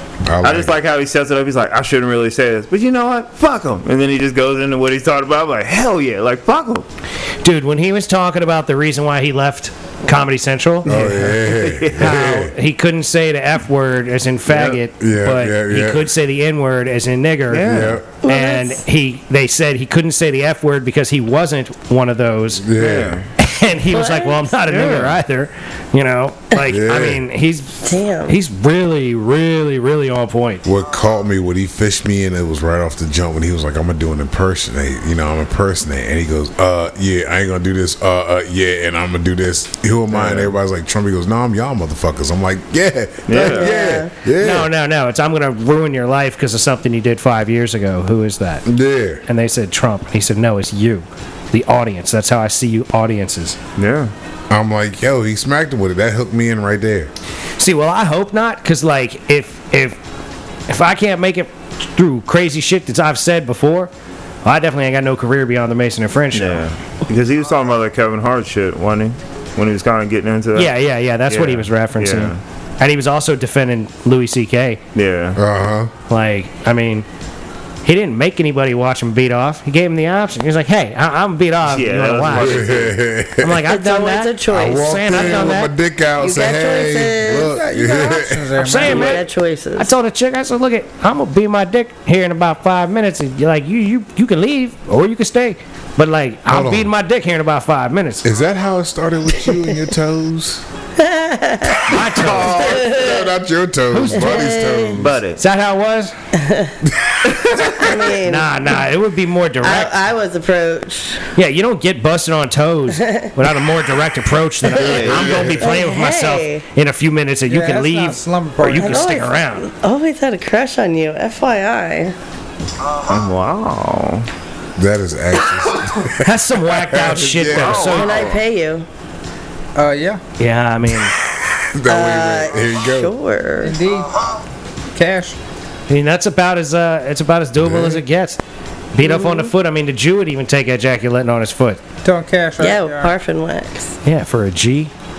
I, I just it. like how he sets it up. He's like, I shouldn't really say this, but you know what? Fuck him. And then he just goes into what he's talking about. I'm like, hell yeah, like fuck him. Dude, when he was talking about the reason why he left Comedy Central, Oh yeah, how he couldn't say the F word as in faggot, Yeah, but yeah, he yeah. could say the N word as in nigger. yeah, And he, they said he couldn't say the F word because he wasn't one of those. yeah. And he was like, "Well, I'm not a nigger either," you know. Like, I Yeah. mean, he's Damn. he's really, really, really on point. What caught me, what he fished me in, it was right off the jump when he was like, "I'm gonna do an impersonate," you know, "I'm impersonate," and he goes, "Uh, yeah, I ain't gonna do this. Uh, uh, yeah, and I'm gonna do this. Who am I?" And everybody's like, "Trump." He goes, "No, I'm y'all motherfuckers." I'm like, "Yeah, yeah, yeah, yeah." No, no, no. It's I'm gonna ruin your life because of something you did five years ago. Who is that? Yeah. And they said Trump. He said, "No, it's you, the audience. That's how I see you, audiences." Yeah. I'm like, yo, he smacked him with it. That hooked me in right there. See, well, I hope not, because like if if if I can't make it through crazy shit that I've said before, I definitely ain't got no career beyond the Mason and French. show. Yeah. Because he was talking about that Kevin Hart shit, wasn't he? When he was kind of getting into that. yeah, yeah, yeah. That's what Yeah. he was referencing, Yeah. and he was also defending Louis C.K. Yeah. Uh huh. Like, I mean. He didn't make anybody watch him beat off. He gave him the option. He was like, "Hey, I- I'm beat off. Yeah, you want that to was watch?" my- I'm like, "I've It's done always that." a I choice. walked saying, I've in done with that. my dick out. You said, got hey, choices. look, I'm saying, You man, got choices. I told the chick, I said, look, it, I'm gonna be my dick here in about five minutes. And you're like, you you you can leave or you can stay, but like I'm on. beating my dick here in about five minutes. Is that how it started with you and your toes? My toes. no, not your toes, buddy's toes. But Is it. that how it was? I mean, Nah, nah. It would be more direct. I, I was approached. yeah, you don't get busted on toes without a more direct approach than I'm, I'm gonna be playing with myself Hey. in a few minutes, and you Yeah, can that's not leave slumber or party. you can I've stick always- around. Always had a crush on you, FYI. Wow. That is actually. That's some whacked out shit Yeah. though. So And I pay you. Uh, yeah, yeah, I mean, that way, here you go. Sure. indeed. Cash. I mean that's about as uh, it's about as doable as it gets. Beat up on the foot. I mean, the Jew would even take that ejaculate on his foot. Don't cash. Yeah, Right with parfum wax. Yeah, for a G.